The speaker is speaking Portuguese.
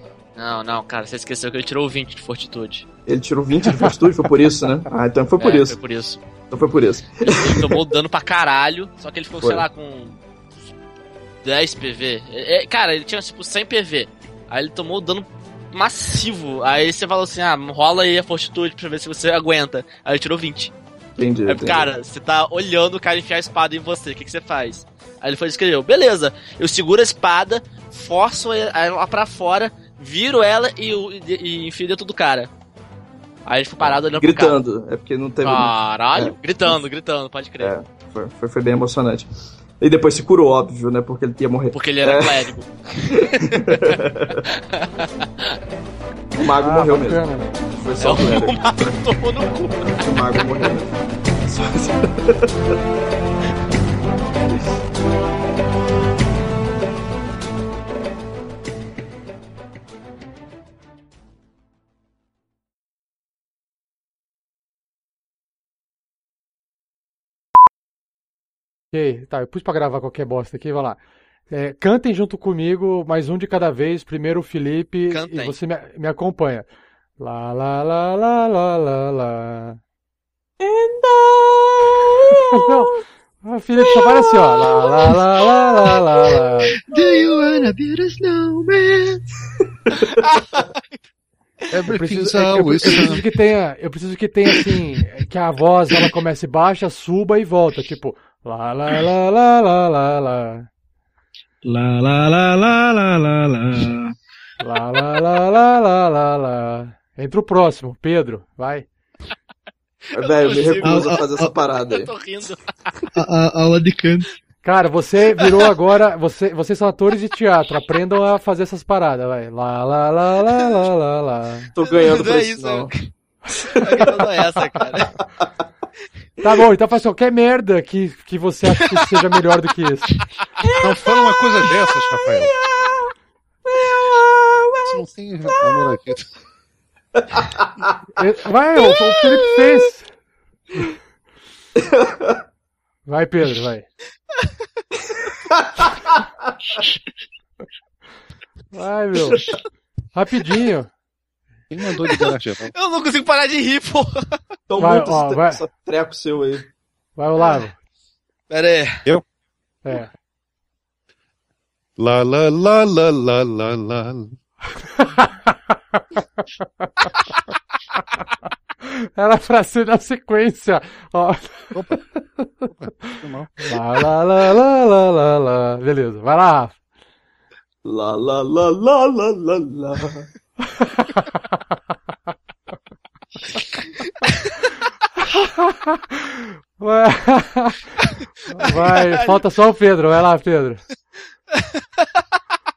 Não, não, cara, você esqueceu que ele tirou 20 de fortitude. Ele tirou 20 de fortitude, foi por isso, né? Ah, então foi por é, isso. Foi por isso. Então foi por isso. Ele tomou dano pra caralho, só que ele ficou, foi. sei lá, com 10 PV. É, é, cara, ele tinha tipo 100 PV. Aí ele tomou dano massivo. Aí você falou assim: ah, rola aí a fortitude pra ver se você aguenta. Aí ele tirou 20. Entendi. Aí, entendi. Cara, você tá olhando o cara enfiar a espada em você, o que, que você faz? Aí ele foi escreveu: beleza, eu seguro a espada, forço ela pra fora, viro ela e, e, e enfio dentro do cara. Aí ele ficou parado olhando Gritando, pro cara. é porque não teve. Caralho, é. gritando, gritando, pode crer. É, foi, foi, foi bem emocionante. E depois se curou, óbvio, né? Porque ele ia morrer. Porque ele era é. clérigo. o mago ah, morreu mesmo. Foi só o clérigo. O mago tomou no cu. O mago morreu mesmo. Só... Ok, tá, eu pus pra gravar qualquer bosta aqui, vai lá. É, cantem junto comigo, mais um de cada vez. Primeiro o Felipe cantem. e você me, me acompanha. Lá, lá, lá, lá, lá, lá, lá. Não, o Felipe só parece assim, ó. Lá, lá, lá, lá, lá, lá, lá. Do you wanna build a snowman? Eu preciso, é, eu, eu preciso que tenha, eu preciso que tenha assim, que a voz ela comece baixa, suba e volta, tipo, Lá, lá, lá, lá, lá, lá, lá. Lá, lá, lá, lá, lá, lá, lá. Lá, lá, lá, lá, lá, lá, lá. Entra o próximo, Pedro, vai. Velho, me recuso a fazer essa parada aí. Eu tô rindo. A, a, aula de canto. Cara, você virou agora. Você, vocês são atores de teatro. Aprendam a fazer essas paradas, vai. Lá, lá, lá, lá, lá, lá, lá. Tô ganhando não é isso, não. Não é essa, cara. Tá bom, então faz qualquer merda que, que você acha que seja melhor do que isso. Não fala uma coisa dessas, Rafael. Você não tem amor aqui. Vai, o, o Felipe fez. Vai, Pedro, vai. Vai, meu. Rapidinho. Quem mandou ligar na Eu não consigo parar de rir, pô. Tô vai, muito ó, vai. treco seu aí. Vai, Olavo. Pera aí. Eu? É. Lá, lá, lá, lá, lá, lá, lá. Era pra ser na sequência. Ó. Opa. Opa. Lá, lá, lá, lá, lá, lá, lá. Beleza, vai lá. Lá, lá, lá, lá, lá, lá, lá. Vai, falta só o Pedro. Vai lá, Pedro.